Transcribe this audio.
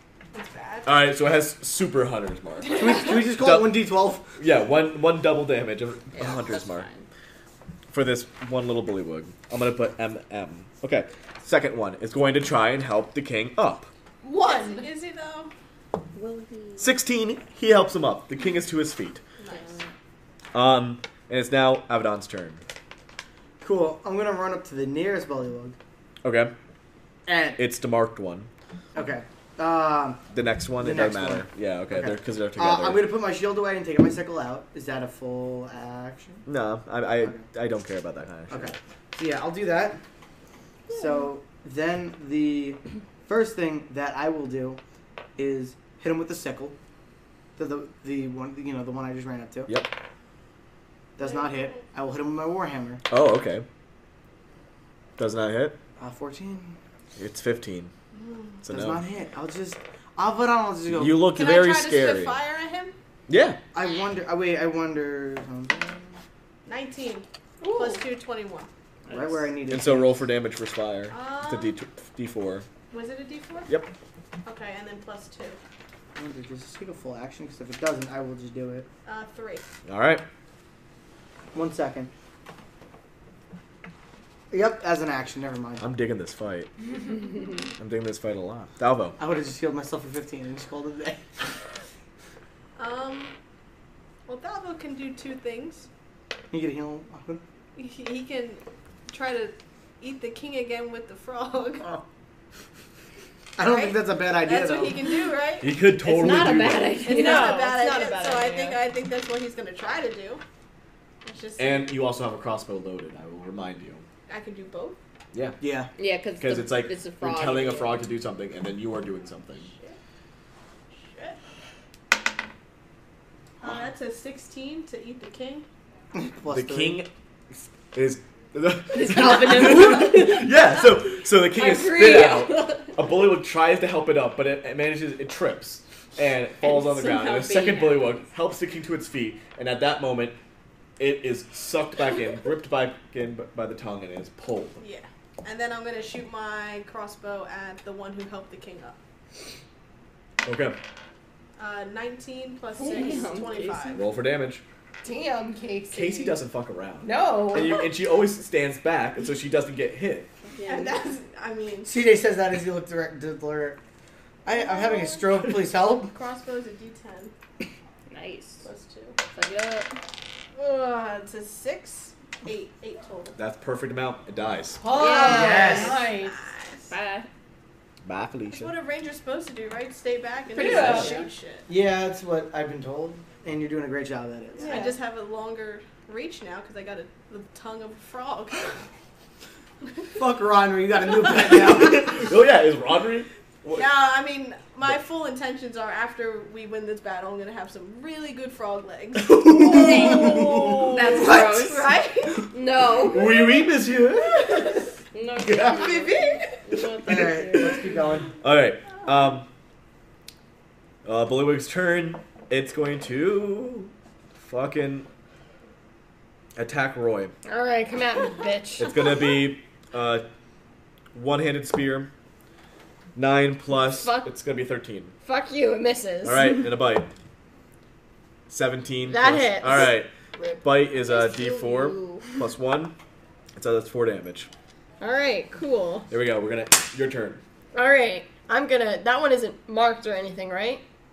It's bad. All right, so it has super hunter's mark. me- can, we, can we just call it Duh. 1d12? yeah, one one double damage of a Yeah, hunter's that's mark. fine. for this one little bullywug. I'm gonna put MM. Okay, second one is going to try and help the king up. One. Is he though? 16, he helps him up. The king is to his feet. Nice. Um, and it's now Avedon's turn. Cool. I'm going to run up to the nearest bullywug. Okay, And, it's the marked one. okay. Um, The next one, The it doesn't next matter. one. Yeah, okay, Okay. they're because they're uh, together. I'm going to put my shield away and take my sickle out. Is that a full action? No, I, I, Okay. I don't care about that kind of shit. Okay. So yeah, I'll do that. So then the First thing that I will do is hit him with the sickle. The, the, the one you know the one I just ran up to Yep. does not hit. I will hit him with my warhammer. Oh, okay. Does not hit. Uh, Fourteen It's 15. It's a does no. not hit. I'll just Avadon will just go. You look Can very I try to scary. spit fire at him? Yeah. I wonder. I wait. I wonder. um, 19 plus 2, 21. Right where I need it. And so roll for damage for fire. Um, It's a D D4. Was it a d4? Yep. Okay, and then plus 2. I wonder, does this take a full action? Because if it doesn't, I will just do it. Uh, 3. All right. One second. Yep, as an action. Never mind. I'm digging this fight. I'm digging this fight a lot. Dalvo. I would have just healed myself for 15 and just called it a day. Um, well, Dalvo can do two things. You get a heal. He, he can try to eat the king again with the frog. I don't Right? think that's a bad idea That's though. what um, he can do, right? He could It's totally not a do bad that. idea. It's not a bad it's not idea. a bad so I idea. think I think that's what he's gonna try to do. It's just And you also have a crossbow loaded, I will remind you. I can do both. Yeah. yeah. Yeah, because Because it's like it's a you're frog. telling a frog to do something and then you are doing something. Shit. Uh, that's a 16 to eat the king. Plus the three. king is. It's helping him. yeah, so so the king is Agree. spit out. A bullywug tries to help it up, but it, it manages it trips and it falls And on the ground. And somehow the second Bane bullywug helps the king to its feet, and at that moment, it is sucked back in, ripped back in b- by the tongue, and is pulled. Yeah. And then I'm gonna shoot my crossbow at the one who helped the king up. Okay, Uh, 19 plus Damn, 6, Casey. 25. roll for damage. Damn, Casey. Casey doesn't fuck around. No. And, you, and she always stands back, and so she doesn't get hit. And that's, I mean, CJ says that as he looked direct to the lawyer. I, I'm having a stroke. Please help. crossbow is a d10 nice. plus 2. Fuck it up. Uh, it's a 6, 8, 8 total. That's perfect amount. It dies. Oh, Yes. Nice. Bye. Bye, That's what Felicia. a ranger's supposed to do, right? Stay back and Pretty just much. shoot shit. Yeah, that's what I've been told, and you're doing a great job at it. Yeah. I just have a longer reach now because I got a, the tongue of a frog. Fuck Ron, you got a new pet now. Oh yeah, is Rodri? What- Yeah, I mean, my full intentions are after we win this battle, I'm gonna have some really good frog legs, That's What? gross. right? No. Oui, oui, monsieur. No. All right, let's keep going. All right. Um, uh, Bullywig's turn. It's going to fucking attack Roy. All right, come at me, bitch. It's gonna be uh, one-handed spear. Nine plus. Fuck. It's gonna be thirteen. Fuck you. It misses. All right, and a bite. Seventeen. That plus- hits. All right. Rip. Bite is a Just kill D4 you. plus one. It's uh, that's four damage. All right. Cool. There we go. We're gonna. Your turn. All right. I'm gonna. That one isn't marked or anything, right?